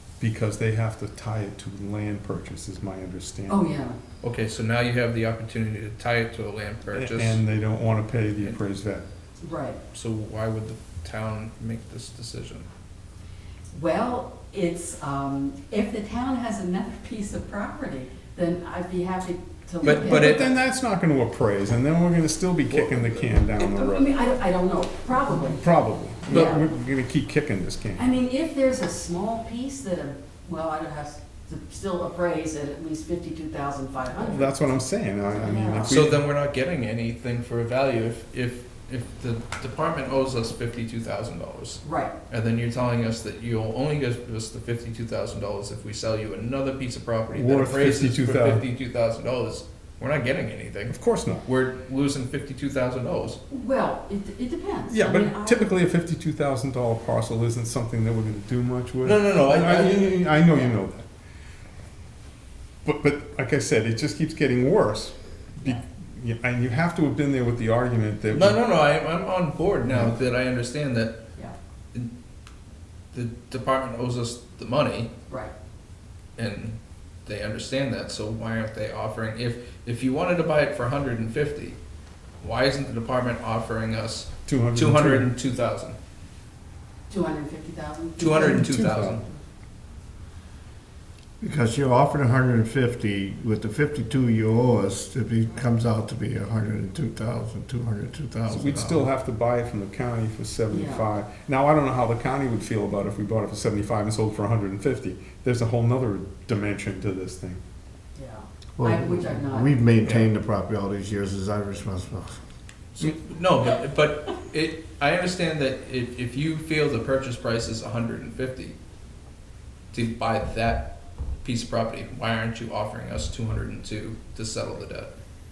because they have to tie it to land purchase, is my understanding. Oh, yeah, Okay, so now you have the opportunity to tie it to a land purchase, And they don't wanna pay the appraised value. right. so why would the town make this decision? Well, it's, um, if the town has another piece of property, then I'd be happy to look at it. But But it- then that's not gonna appraise, and then we're gonna still be kicking the can down the I road. mean, I, I don't know, probably. Probably, but Yeah. we're gonna keep kicking this can. I mean, if there's a small piece that, a- well, I'd have to still appraise at at least fifty-two thousand five Well, hundred. That's what I'm saying, I, I mean, if we. So then we're not getting anything for a value if, if, if the department owes us fifty-two thousand dollars. Right, And then you're telling us that you'll only give us the fifty-two thousand dollars if we sell you another piece of property that Worth appraises for $52,000. fifty-two thousand dollars. We're not getting anything. Of course not. We're losing fifty-two thousand dollars. well, it, it depends. Yeah, I mean, I- but typically a fifty-two thousand dollar parcel isn't something that we're gonna do much with. No, no, no, I- I- I know you know that. But, but like I said, it just keeps getting worse. Be- yeah, And you have to have been there with the argument that. No, no, no, I, I'm on board now that I understand that Yeah, the department owes us the money right, and they understand that, so why aren't they offering, if, if you wanted to buy it for hundred and fifty, why isn't the department offering us Two hundred. two hundred and two thousand? two hundred and fifty thousand? Two hundred and two thousand? Because you're offered a hundred and fifty, with the fifty-two you owe us, it be- comes out to be a hundred and two thousand, two hundred and two So thousand. We'd still have to buy it from the county for seventy-five. Now, I don't know how the county would feel about if we bought it for seventy-five and sold for hundred and fifty. There's a whole nother dimension to this thing. Yeah, I- Well, which I'm not. We've maintained the property all these years as our responsibility. So- No, but, but it, I understand that if, if you feel the purchase price is hundred and fifty to buy that piece of property, why aren't you offering us two hundred and two to settle the debt?